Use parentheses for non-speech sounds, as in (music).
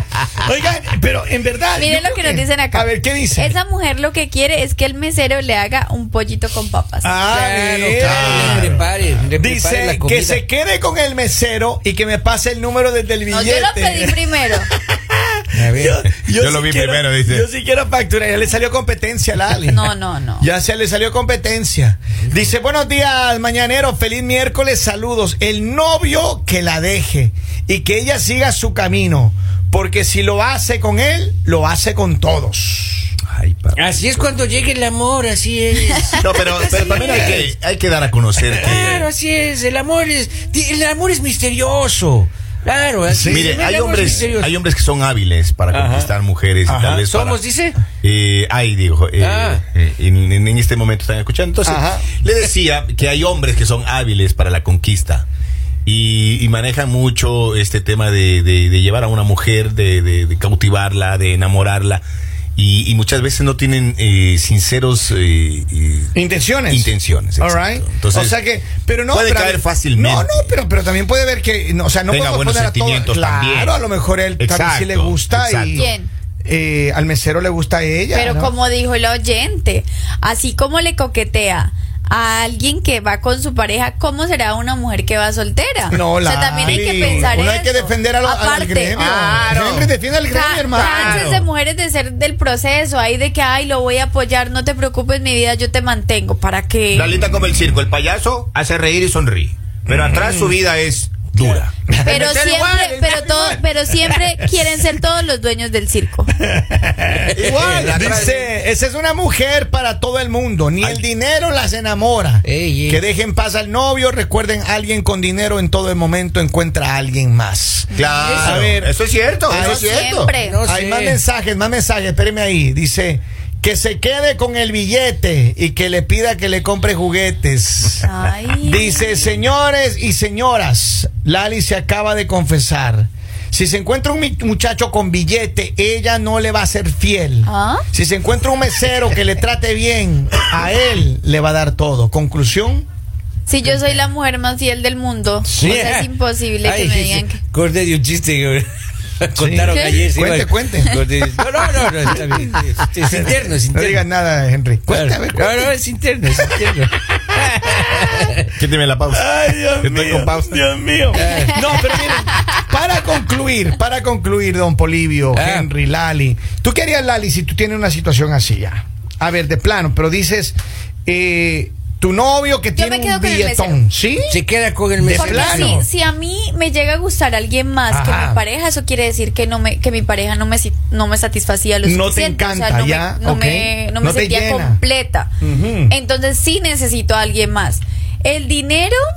Oigan, pero en verdad. Miren yo lo que creo nos dicen acá. A ver, ¿qué dice? Esa mujer lo que quiere es que el mesero le haga un pollito con papas. Ah, mira. (laughs) claro. Le prepare, le prepare la Dice comida. que se quede con el mesero y que me pase el número desde el no, billete. yo (laughs) lo pedí primero. A ver. Yo lo vi primero, dice. Yo sí quiero facturar. Ya le salió competencia a la Ali. No, no, no. Ya se le salió competencia. Dice, buenos días, mañanero, feliz miércoles, saludos. El novio que la deje y que ella siga su camino, porque si lo hace con él, lo hace con todos. Ay, papá. Así es cuando llegue el amor, así es. No, pero, pero también hay que, hay que dar a conocer que. Claro, así es. El amor es, el amor es misterioso. Claro, así es. El Mire, hay amor es hombres, misterioso. hay hombres que son hábiles para Ajá. conquistar mujeres y Ajá. tal vez. para- Somos, dice. Eh, ay, dijo. eh, Ah. eh, en, en- en este momento están escuchando. Entonces, Ajá. le decía que hay hombres que son hábiles para la conquista. Y, y manejan mucho este tema de, de- de llevar a una mujer, de, de- de cautivarla, de enamorarla. Y, y muchas veces no tienen eh, sinceros eh, y- Intenciones. Intenciones, All exacto. right. Entonces, o sea que, pero no. puede pero a caer ver, fácilmente. No, no, pero, pero también puede ver que, no, o sea, no Tenga podemos buenos poner a todos- sentimientos también. Claro, a lo mejor él también sí Exacto, le gusta y. exacto. ¿Quién? eh, al mesero le gusta a ella. Pero ¿no? como dijo el oyente, así como le coquetea a alguien que va con su pareja, ¿cómo será una mujer que va soltera? No, o sea, la- también hay que sí, pensar Uno eso. ah, hay que defender a lo, al gremio. Siempre defiende al gremio, Ca- hermano. chances de mujeres de ser del proceso, ahí de que, ay, lo voy a apoyar, no te preocupes, mi vida, yo te mantengo. ¿Para qué? La linda como el circo, el payaso hace reír y sonríe. Pero atrás Mm. su vida es (laughs) dura. (laughs) Pero Meter siempre, igual, pero meter todo, igual. pero siempre quieren ser todos los dueños del circo. Igual, Atrás- dice, esa es una mujer para todo el mundo. Ni el Ay. dinero las enamora. Ey, ey. Que dejen paz al novio. Recuerden, alguien con dinero en todo el momento encuentra a alguien más. Claro, A ver, eso es cierto, a eso ver, es cierto. siempre. No Hay sé. más mensajes, más mensajes. Espérenme ahí. Dice, que se quede con el billete y que le pida que le compre Ah. juguetes. Ay. Dice, señores y señoras, Lali se acaba de confesar. Si se encuentra un mi- muchacho con billete, ella no le va a ser fiel. ¿Ah? Si se encuentra un mesero que le trate bien, a él le va a dar todo. Conclusión. Si yo soy la mujer más fiel del mundo, o sea, es imposible Ay, que me digan que. Acordé de un chiste que (laughs) contaron ¿Qué? ayer. sí, Cuente, bueno. cuente. Acordé de- No, no, no, no, está bien. Es- Es interno, es No digas interno. nada, Henry. Cuéntame. No, no, es interno, es interno. Quíteme la pausa. Ay, Dios Estoy con pausa. Dios mío. (laughs) No, pero miren, para concluir, para concluir, don Polivio, Ah. Henry, Lali. ¿Tú qué harías, Lali, si tú tienes una situación así ya? A ver, de plano, pero dices, eh, tu novio que tiene me quedo un con el billetón, ¿sí? Se queda con el De mesero. Porque plano. si, si a mí me llega a gustar alguien más Ajá. que mi pareja, eso quiere decir que no me que mi pareja no me si- no me satisfacía lo No te suficiente, o sea, encanta, no me- ya, no ok. me, no me No te sentía llena. completa. Ujú. Entonces sí necesito a alguien más. El dinero,